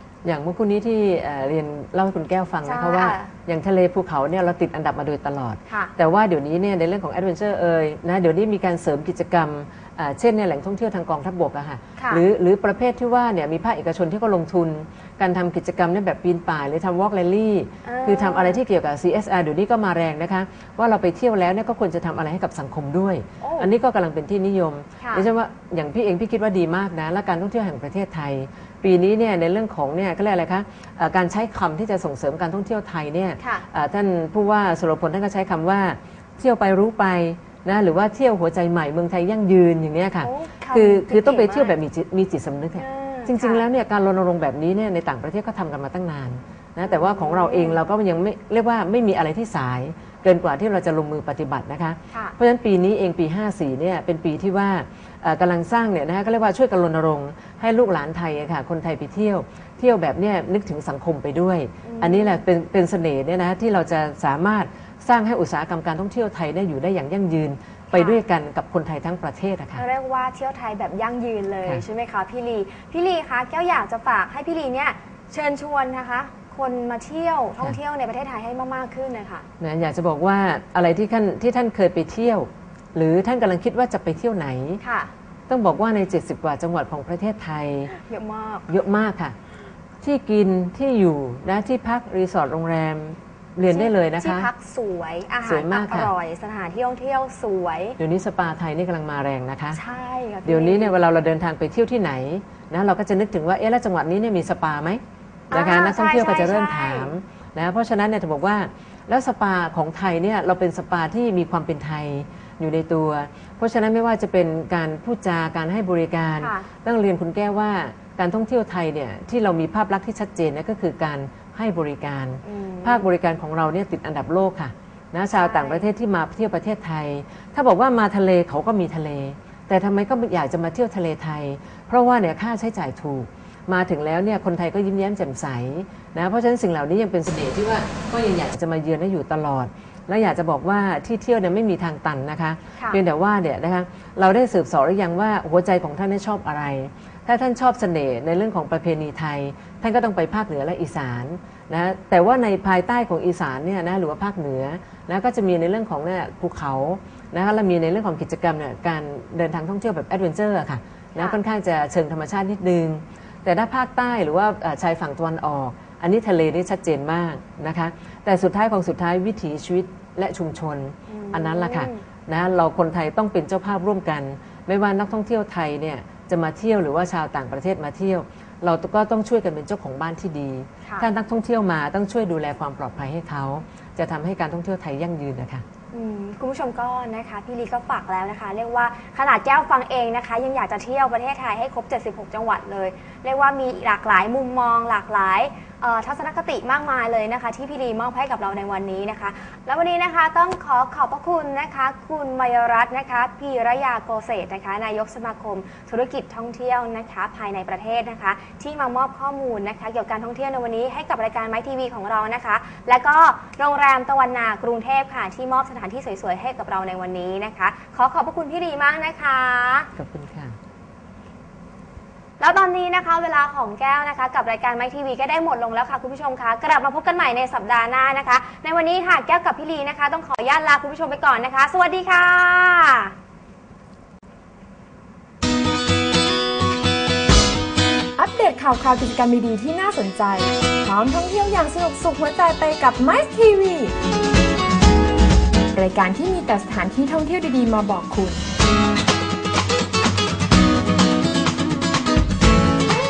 อย่างเมื่อคุณนี้ที่เอ่อเรียนเล่าให้คุณแก้วฟังนะใช่คะว่าค่ะอย่างทะเลภูเขาเนี่ยเราติดอันดับมาโดยตลอด ค่ะ แต่ว่าเดี๋ยวนี้เนี่ยในเรื่องของแอดเวนเจอร์เอ่ยนะเดี๋ยวนี้มีการเสริมกิจกรรมอ่าเช่นในแหล่งท่องเที่ยวทางกองทัพบกอะค่ะค่ะหรือหรือประเภทที่ว่าเนี่ยมีภาคเอกชนที่ก็ลงทุน การทำกิจกรรมเนี่ยแบบปีนป่ายหรือทำวอล์กแรลลี่เออคือทำอะไรที่เกี่ยวกับ CSR เดี๋ยวนี้ก็มาแรงนะคะ ว่าเราไปเที่ยวแล้วเนี่ยก็ควรจะทำอะไรให้กับสังคมด้วย โอ้ อันนี้ก็กำลังเป็นที่นิยมค่ะดิฉันว่าอย่างพี่เองพี่คิดว่าดีมากนะ และการท่องเที่ยวแห่งประเทศไทย ปีนี้เนี่ยในเรื่องของเนี่ยก็เรียกอะไรคะเอ่อการใช้คำที่จะส่งเสริมการท่องเที่ยวไทยเนี่ยค่ะ เอ่อท่านผู้ว่าสุรพลท่านก็ใช้คำว่า เที่ยวไปรู้ไปนะหรือว่าเที่ยวหัวใจใหม่เมืองไทยยั่งยืนอย่างเนี้ยค่ะโอ้คำคือคือต้องไปเก๋มากเที่ยวแบบมีจิตมีจิตสำนึกอะเออจริงๆค่ะแล้วเนี่ยการรณรงค์แบบนี้เนี่ยในต่างประเทศก็ทำกันมาตั้งนานนะแต่ว่าของเราเองเราก็ยังไม่เรียกว่าไม่มีอะไรที่สายเกินกว่าที่เราจะลงมือปฏิบัตินะคะค่ะเพราะฉะนั้นปีนี้เองปี 54เนี่ยเป็นปีที่ว่าเอ่อกำลังสร้างเนี่ยนะคะก็เรียกว่าช่วยกันรณรงค์ให้ลูกหลานไทยอะค่ะคนไทยไปเที่ยว เที่ยวแบบเนี่ยนึกถึงสังคมไปด้วย อันนี้แหละเป็นเป็นเสน่ห์เนี่ยนะที่เราจะสามารถสร้างให้อุตสาหกรรมการท่องเที่ยวไทยได้อยู่ได้อย่างยั่งยืนไปด้วยกันกับคนไทยทั้งประเทศอะค่ะเขาเรียกว่าเที่ยวไทยแบบยั่งยืนเลยค่ะใช่ไหมคะพี่ลีพี่ลีคะแก้วอยากจะฝากให้พี่ลีเนี่ยเชิญชวนนะคะ คนมาเที่ยวท่องเที่ยวในประเทศไทยให้มาก ๆ ขึ้นนะคะนะอยากจะบอกว่าอะไรที่ท่านที่ท่านเคยไปเที่ยว หรือท่านกำลังคิดว่าจะไปเที่ยวไหนค่ะ ต้องบอกว่าใน 70 กว่าจังหวัดของประเทศไทย เยอะมาก เยอะมากค่ะ ที่กินที่อยู่นะที่พักรีสอร์ทโรงแรมเรียนได้เลยนะที่คะพักสวยอาสหาวยรมากอค่ะร่อยสถานที่ท่องเที่ยวสวยเดี๋ยวนี้สปาไทยนี่กำลังมาแรงนะคะใช่ค่ะพี่เดี๋ยวนี้เนี่ยเวลาเราเดินทางไปเที่ยวที่ไหนนะเราก็จะนึกถึงว่าเอ๊ะแล้วจังหวัดนี้เนี่ยมีสปาไหม นะคะอ่านักท่องเที่ยวก็จะใช่เริ่มใช่ถามนะเพราะฉะนั้นเนี่ยจะบอกว่าแล้วสปาของไทยเนี่ยเราเป็นสปาที่มีความเป็นไทยอยู่ในตัว เพราะฉะนั้นไม่ว่าจะเป็นการพูดจาการให้บริการค่ะต้องเรียนคุณแก้วว่าการท่องเที่ยวไทยเนี่ยที่เรามีภาพลักษณ์ที่ชัดเจนเนยก็คือการให้บริการอืมภาคบริการของเราเนี่ยติดอันดับโลกค่ะนะชาวใช่ต่างประเทศที่มาเที่ยวประเทศไทย ถ้าบอกว่ามาทะเลเขาก็มีทะเล แต่ทำไมก็อยากจะมาเที่ยวทะเลไทย เพราะว่าเนี่ยค่าใช้จ่ายถูก มาถึงแล้วเนี่ยคนไทยก็ยิ้มแย้มแจ่มใสนะเพราะฉะนั้นสิ่งเหล่านี้ยังเป็นเสน่ห์ที่ว่าก็ยังอยากจะมาเยือนได้อยู่ตลอด และอยากจะบอกว่าที่เที่ยวเนี่ยไม่มีทางตันนะคะค่ะเพียงแต่ว่าเนี่ยนะคะเราได้สืบเสอบหรือยังว่าหัวใจของท่านได้ชอบอะไร ถ้าท่านชอบเสน่ห์ในเรื่องของประเพณีไทย ท่านก็ต้องไปภาคเหนือและอีสานนะแต่ว่าในภายใต้ของอีสานเนี่ยนะหรือว่าภาคเหนือนะก็จะมีในเรื่องของเนี่ยภูเขานะคะและมีในเรื่องของกิจกรรมเนี่ยการเดินทางท่องเที่ยวแบบแอดเวนเจอร์ค่ะนะค่ะค่อนข้างจะเชิงธรรมชาตินิดนึง แต่ถ้าภาคใต้หรือว่าเอ่อชายฝั่งตะวันออก อันนี้ทะเลนี่ชัดเจนมากนะคะ แต่สุดท้ายของสุดท้ายวิถีชีวิตและชุมชน อันนั้นละค่ะนะเราคนไทยต้องเป็นเจ้าภาพร่วมกัน ไม่ว่านักท่องเที่ยวไทยเนี่ยจะมาเที่ยวหรือว่าชาวต่างประเทศมาเที่ยว เราก็ต้องช่วยกันเป็นเจ้าของบ้านที่ดีค่ะถ้านักท่องเที่ยวมาต้องช่วยดูแลความปลอดภัยให้เขา จะทำให้การท่องเที่ยวไทยยั่งยืนนะคะ อืมคุณผู้ชมก็นะคะพี่ลีก็ฝากแล้วนะคะ เรียกว่าขนาดแก้วฟังเองนะคะ ยังอยากจะเที่ยวประเทศไทยให้ครบ 76 จังหวัดเลย เรียกว่ามีหลากหลายมุมมองหลากหลายเอ่อทัศนคติมากมายเลยนะคะ ที่พี่ลีมอบให้กับเราในวันนี้นะคะ แล้ววันนี้นะคะต้องขอขอบพระคุณนะคะ คุณมยรัตน์นะคะพีระยาโกเศษนะคะ นายกสมาคม ธุรกิจท่องเที่ยวนะคะ ภายในประเทศนะคะ ที่มามอบข้อมูลนะคะ เกี่ยวกับการท่องเที่ยวในวันนี้ให้กับรายการไม้ทีวีของเรานะคะ และก็โรงแรมตะวันนากรุงเทพค่ะ ที่มอบสถานที่สวยๆให้กับเราในวันนี้นะคะ ขอขอบพระคุณพี่ลีมากนะคะ ขอบคุณค่ะ แล้วตอนนี้นะคะ เวลาของแก้วนะคะ กับรายการไมทีวีก็ได้หมดลงแล้วค่ะคุณผู้ชมคะกลับมาพบกันใหม่ในสัปดาห์หน้านะคะ ในวันนี้ค่ะแก้วกับพี่ลีนะคะ ต้องขออนุญาตลาคุณผู้ชมไปก่อนนะคะ สวัสดีค่ะอัปเดตข่าวคราวกิจกรรมดีๆที่น่าสนใจ พร้อมท่องเที่ยวอย่างสนุกสุขหัวใจไปกับ m y TV รายการที่มีแต่สถานที่ท่องเที่ยวดีๆมาบอกคุณ